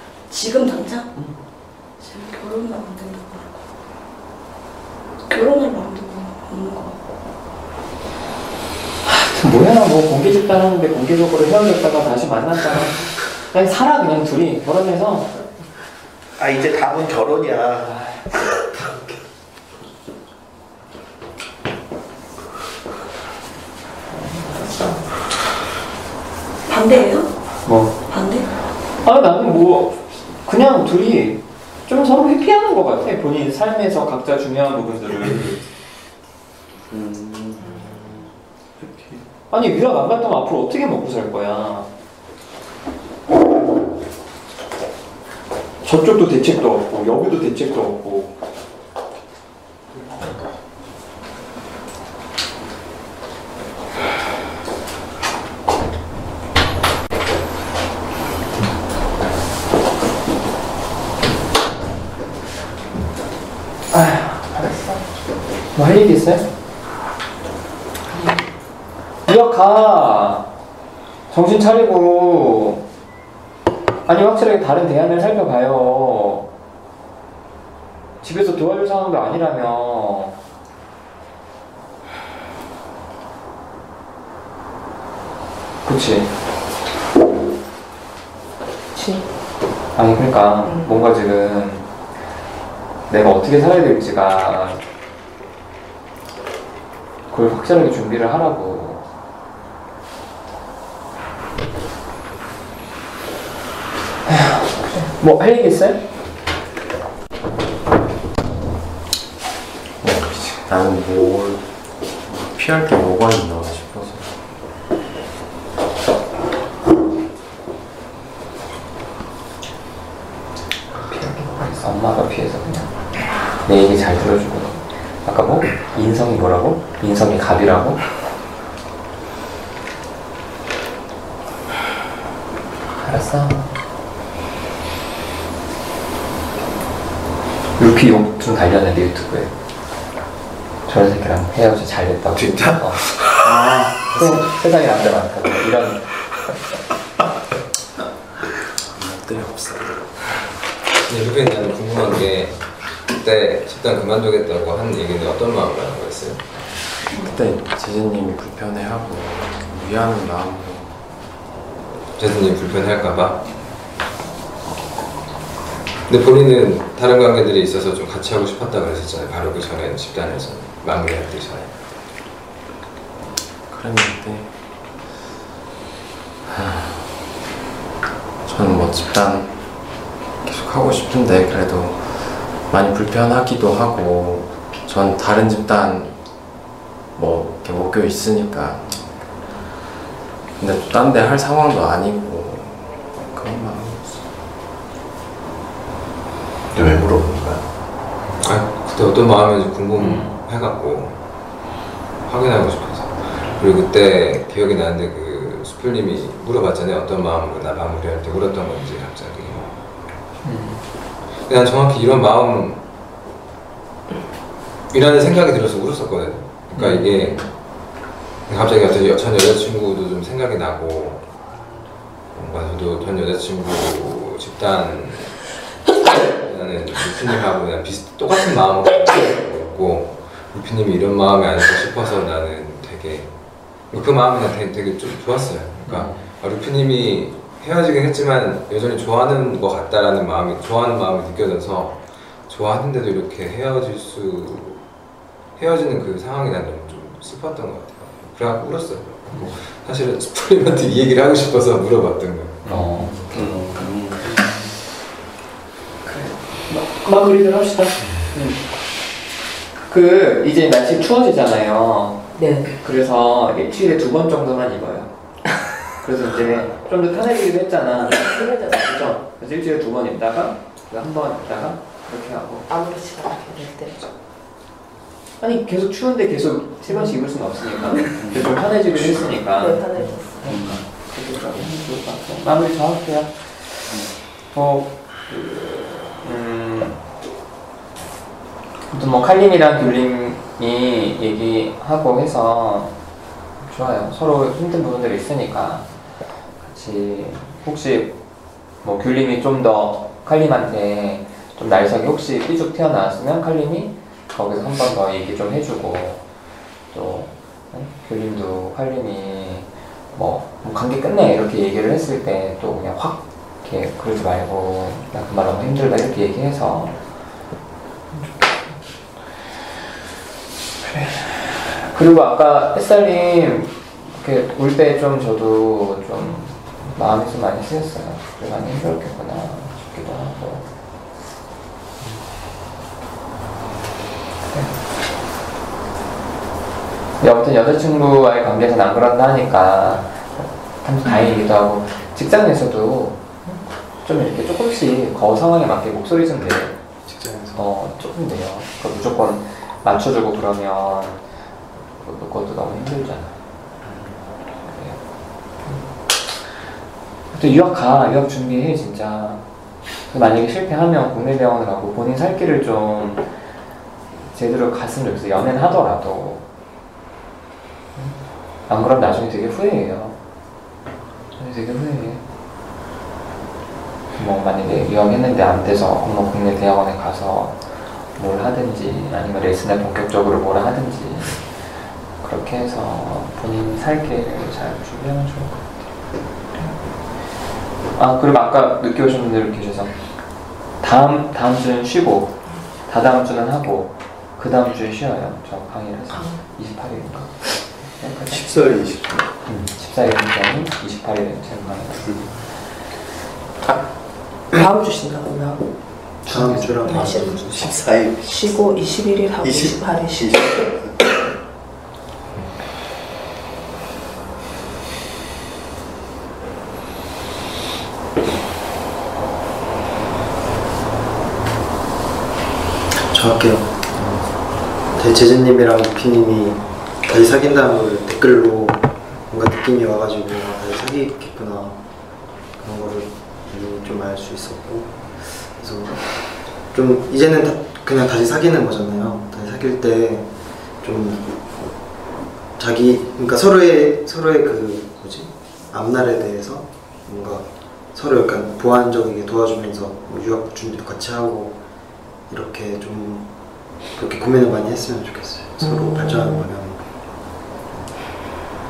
지금 당장? 지금 결혼을 안 된다고 할 거야. 결혼할 마음도 없는 거 같고. 뭐야 뭐 공개 집단하는데 공개적으로 헤어졌다가 다시 만났다가 그냥 살아 그냥 둘이 결혼해서 아 이제 답은 결혼이야. 반대예요? 뭐? 반대? 아 나는 뭐 그냥 둘이 좀 서로 회피하는 것 같아. 본인 삶에서 각자 중요한 부분들을. 음, 아니 유학 안 갔다면 앞으로 어떻게 먹고 살 거야? 저쪽도 대책도 없고 여기도 대책도 없고 얘기 있어요? 유학 가 정신 차리고 아니 확실하게 다른 대안을 살펴봐요 집에서 도와줄 상황도 아니라며 그치 그치. 아니 그러니까 음. 뭔가 지금 내가 어떻게 살아야 될지가 그걸 확실하게 준비를 하라고 뭐 할 얘기 있어요? 나는 뭘 피할 게 뭐가 있나 싶어서 그래서 엄마가 뒤에서 그냥 내 얘기 잘 들어주고 아까 뭐 인성이 뭐라고? 인성이 갑이라고? 알았어. 루피 용좀 달렸는데 유튜브에 저런 새끼랑 헤어져 잘 됐다고. 진짜? 어. 세- 세상에 남자 많다고 이런 것들이 없어. 근데 나는 궁금한 게 그때 식당 그만두겠다고 한 얘기는 어떤 마음으로 하는 거였어요? 그때 제재님이 불편해하고 위하는 마음으로 재수님 불편할까봐. 근데 본인은 다른 관계들이 있어서 좀 같이 하고 싶었다 그랬었잖아요. 바로 그 전에 집단에서 마무리하기 전에. 그랬는데 하, 저는 뭐 집단 계속 하고 싶은데 그래도 많이 불편하기도 하고 전 다른 집단 목표 있으니까 근데 또딴데 할 상황도 아니고 그런 마음이었어 근데 왜 물어보는 거야? 아 그때 어떤 마음인지 궁금해갖고 확인하고 싶어서. 그리고 그때 기억이 나는데 그 수풀님이 물어봤잖아요. 어떤 마음으로 나 마무리할 때 울었던 건지 갑자기. 근데 난 정확히 이런 마음 이라는 생각이 들어서 울었었거든. 그러니까 이게 갑자기 어떤 여- 전 여자친구도 좀 생각이 나고 뭔가 저도 전 여자친구 집단 나는 루피님하고 그냥 비슷 똑같은 마음으로 있고 루피님이 이런 마음이 아닐까 싶어서 나는 되게 그 마음이 난 되게, 되게 좀 좋았어요. 그러니까 아, 루피님이 헤어지긴 했지만 여전히 좋아하는 것 같다라는 마음이 좋아하는 마음이 느껴져서 좋아하는데도 이렇게 헤어질 수 헤어지는 그 상황이 난 너무 좀 슬펐던 것 같아요. 그래갖고 울었어요. 그리고 사실은 스프림한테 이 얘기를 하고 싶어서 물어봤던 거예요. 어. 음. 마무리를 합시다. 그 이제 날씨 추워지잖아요. 네. 그래서 일주일에 두 번 정도만 입어요. 그래서 이제 좀 더 편해지기도 했잖아. 그죠? 그래서 일주일에 두 번 입다가 한 번 입다가 그렇게 하고. 아무렇지도 않게 될 때. 아니 계속 추운데 계속 세 번씩 입을 수는 없으니까. 근데 좀 편해지기도 했으니까. 네, 편해졌어. 그러니까 같아요. 마무리 저 할게요. 뭐, 그, 음, 아무튼 뭐 칼림이랑 귤림이 얘기하고 해서 좋아요. 서로 힘든 부분들이 있으니까 같이 혹시 뭐 귤림이 좀 더 칼림한테 좀 날석이 혹시 삐죽 튀어나왔으면 칼림이 거기서 한 번 더 얘기 좀 해주고 또 응? 귤림도 칼림이 뭐, 뭐 관계 끝내 이렇게 얘기를 했을 때 또 그냥 확 이렇게 그러지 말고 나 그 말 너무 힘들다 이렇게 얘기해서. 그리고 아까 햇살님 이렇게 울 때 좀 저도 좀 마음이 좀 많이 쓰였어요. 많이 힘들었겠구나 싶기도 하고. 근데 아무튼 여자친구와의 관계에서는 안 그런다 하니까 참 다행이기도 하고 직장에서도 좀 이렇게 조금씩 거 상황에 맞게 목소리 좀 내요. 직장에서 어, 조금 내요. 그 무조건 맞춰주고 그러면 그- 그것도 너무 힘들잖아. 또 유학 가, 유학 준비해 진짜. 그 만약에 실패하면 국내 병원을 가고 본인 살 길을 좀 제대로 갔으면 좋겠어. 연애는 하더라도. 안 그럼 나중에 되게 후회해요. 되게 후회해. 뭐 만약에 유학했는데 안 돼서 뭐 국내 대학원에 가서 뭘 하든지 아니면 레슨을 본격적으로 뭘 하든지 그렇게 해서 본인 살 길을 잘 준비하면 좋을 것 같아요. 아 그리고 아까 늦게 오신 분들 계셔서 다음 다음 주는 쉬고 다다음 주는 하고 그 다음 주에 쉬어요. 저 강의를 해서 28일인가. 14일, 20일. 14일 전이 28일은 제 강의. 다음 주 쉰다 그러면 다음 주랑 다음 주 14일. 쉬고 21일 하고 20 28일 쉬고. 저 할게요. 어, 제 제재님이랑 유피님이 다시 사귄다는 걸 댓글로 뭔가 느낌이 와가지고 아, 다시 사귀겠구나. 그런 거를 좀 알 수 있었고. 그래서 좀 이제는 다 그냥 다시 사귀는 거잖아요. 다시 사귈 때 좀 자기 그러니까 서로의 서로의 그 뭐지? 앞날에 대해서 뭔가 서로 약간 보완적이게 도와주면서 뭐 유학 준비도 같이 하고 이렇게 좀 그렇게 고민을 많이 했으면 좋겠어요. 서로 음. 발전하는 방향으로.